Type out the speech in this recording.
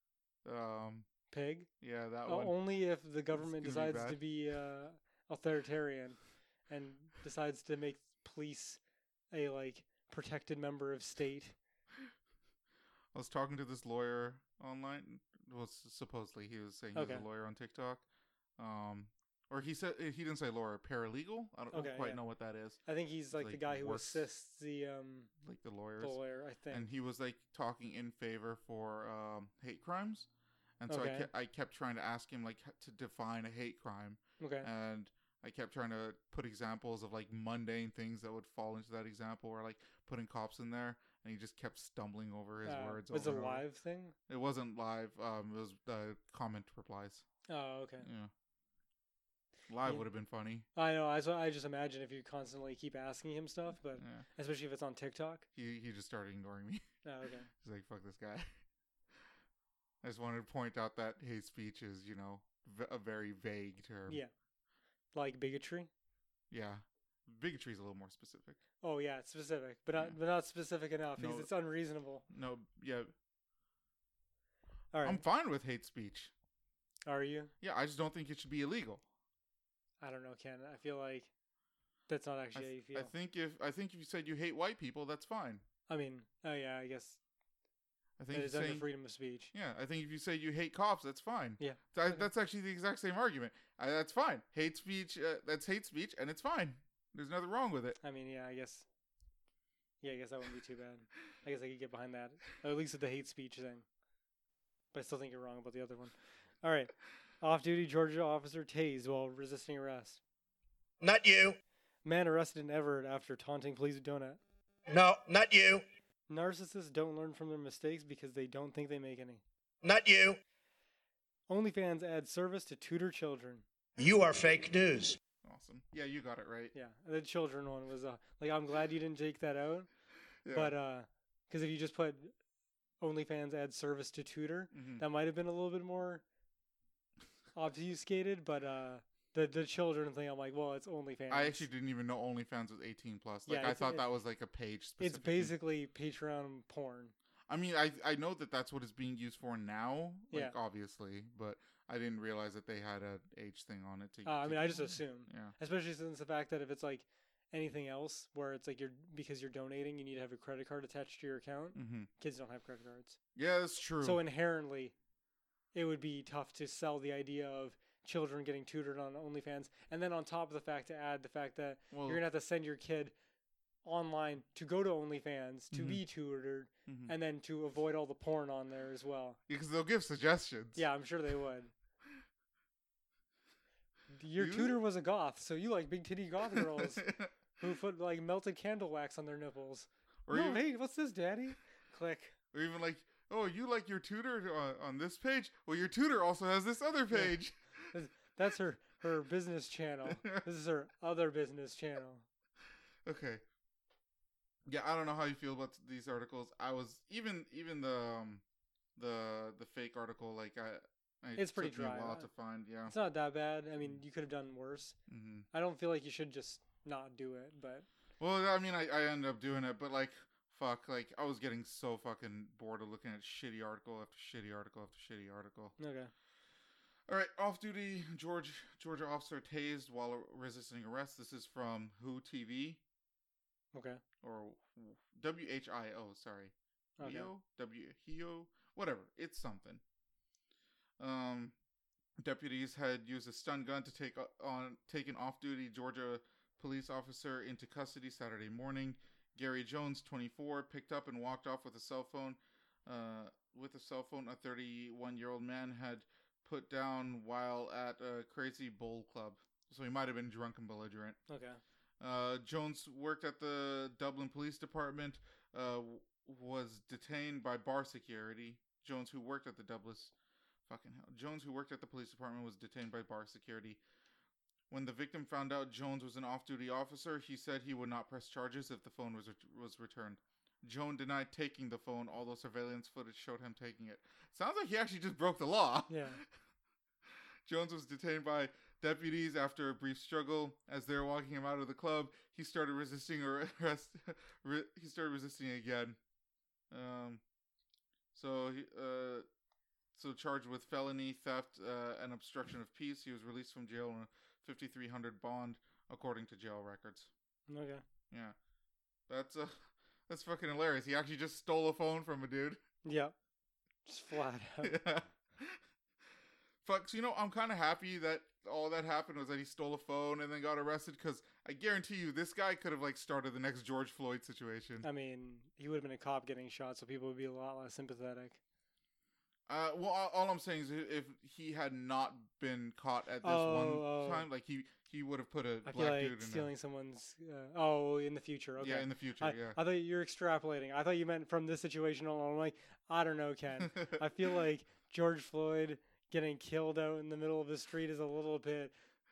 um, Pig. yeah, that Uh, one. only if the government gonna be decides to bad. be uh, authoritarian and decides to make police a like protected member of state. I was talking to this lawyer online. Well, s- supposedly he was saying he was Okay. a lawyer on TikTok. Um, or he said he didn't say lawyer, paralegal. I don't Okay, quite yeah. know what that is. I think he's like, the like, guy who works- assists the um Like the lawyers. the lawyer. I think. and he was like talking in favor for um, hate crimes, and so I, Okay. ke- I kept trying to ask him like h- to define a hate crime, okay. and I kept trying to put examples of like mundane things that would fall into that example, or like putting cops in there, and he just kept stumbling over his Uh, words. was it over a and over. live thing? It wasn't live. Um, it was uh, comment replies. Oh, okay. Yeah, live Yeah. would have been funny. I know. I so I just imagine if you constantly keep asking him stuff, but Yeah, especially if it's on TikTok. he he just started ignoring me. Oh, okay. He's like, fuck this guy. I just wanted to point out that hate speech is, you know, v- a very vague term. Yeah. Like bigotry. Yeah. Bigotry is a little more specific. Oh yeah, it's specific, but not Yeah. but not specific enough because No. it's unreasonable. No, yeah. All right, I'm fine with hate speech. are you? Yeah, I just don't think it should be illegal. I don't know, Ken. I feel like that's not I, actually how you th- feel. I think if I think if you said you hate white people, that's fine. I mean, oh yeah, I guess I think it if is you're under saying- freedom of speech. Yeah, I think if you say you hate cops, that's fine. Yeah. Th- Okay. that's actually the exact same argument. I, that's fine. Hate speech, uh, that's hate speech, and it's fine. There's nothing wrong with it. I mean, yeah, I guess. Yeah, I guess that wouldn't be too bad. I guess I could get behind that, at least with the hate speech thing. But I still think you're wrong about the other one. All right, off-duty Georgia officer tased while resisting arrest. Not you. Man arrested in Everett after taunting police with donut. No, not you. Narcissists don't learn from their mistakes because they don't think they make any. Not you. OnlyFans adds service to tutor children. You are fake news. Awesome. Yeah, you got it right. Yeah, the children one was uh, like I'm glad you didn't take that out, Yeah. but uh, Because if you just put OnlyFans add service to tutor, Mhm. that might have been a little bit more obfuscated, but uh, the the children thing, I'm like, well, it's OnlyFans. I actually didn't even know OnlyFans was 18 plus. Like Yeah, I it's- thought it- that was like a page. Specific It's basically Patreon porn. I mean, I I know that that's what it's being used for now. Like Yeah. obviously, but I didn't realize that they had a age thing on it. To, Uh, I to- mean, I just assume, Yeah. especially since the fact that if it's like anything else, where it's like you're because you're donating, you need to have a credit card attached to your account. hmm Kids don't have credit cards, Yeah, that's true. so inherently, it would be tough to sell the idea of children getting tutored on OnlyFans, and then on top of the fact to add the fact that well, you're gonna have to send your kid online to go to OnlyFans to Mhm. be tutored, mhm. and then to avoid all the porn on there as well. because they'll give suggestions. Yeah, I'm sure they would. Your You- tutor was a goth, so you like big titty goth girls who put like melted candle wax on their nipples. or, no, even, hey, what's this, daddy? Click. or even like, oh, you like your tutor on, on this page? Well, your tutor also has this other Yeah. page. That's her her business channel. This is her other business channel. Oh. Okay. Yeah, I don't know how you feel about these articles. I was even even the um, the the fake article like I. I It's pretty took me dry, A while uh, to find. Yeah. It's not that bad. I Mm. mean, you could have done worse. hmm I don't feel like you should just not do it, but Well, I mean, I, I ended up doing it, but like, fuck, like I was getting so fucking bored of looking at shitty article after shitty article after shitty article. okay. All right, off duty George Georgia officer tased while resisting arrest. This is from Who TV Okay. or W H I O. Sorry, Okay. Hio W Hio whatever. It's something. Um, deputies had used a stun gun to take o- on take an off duty Georgia police officer into custody Saturday morning. Gary Jones, 24, picked up and walked off with a cell phone. Uh, with a cell phone, a 31 year old man had put down while at a crazy bowl club. So he might have been drunk and belligerent. Okay. Uh, Jones worked at the Dublin Police Department, uh, w- was detained by bar security. Jones, who worked at the Douglas, fucking hell. Jones, who worked at the police department, was detained by bar security. When the victim found out Jones was an off-duty officer, he said he would not press charges if the phone was ret- was returned. Jones denied taking the phone, although surveillance footage showed him taking it. Sounds like he actually just broke the law. Yeah. Jones was detained by deputies after a brief struggle. As they were walking him out of the club, he started resisting arrest. Re- he started resisting again. Um, so he, uh, so charged with felony theft uh, and obstruction of peace, he was released from jail on a fifty three hundred bond, according to jail records. Okay. Yeah, that's uh, that's fucking hilarious. He actually just stole a phone from a dude. Yep. Just flat out. yeah. Fuck. So you know, I'm kind of happy that all that happened was that he stole a phone and then got arrested. Because I guarantee you, this guy could have like started the next George Floyd situation. I mean, he would have been a cop getting shot, so people would be a lot less sympathetic. Uh, well, all, all I'm saying is if he had not been caught at this Oh, one oh. time, like he he would have put a I feel black like dude in stealing someone's. Uh, oh, in the future. a, Okay. yeah in the future. I, yeah. I thought you're extrapolating. I thought you meant from this situation alone. I'm like, I don't know, Ken. I feel like George Floyd getting killed out in the middle of the street is a little bit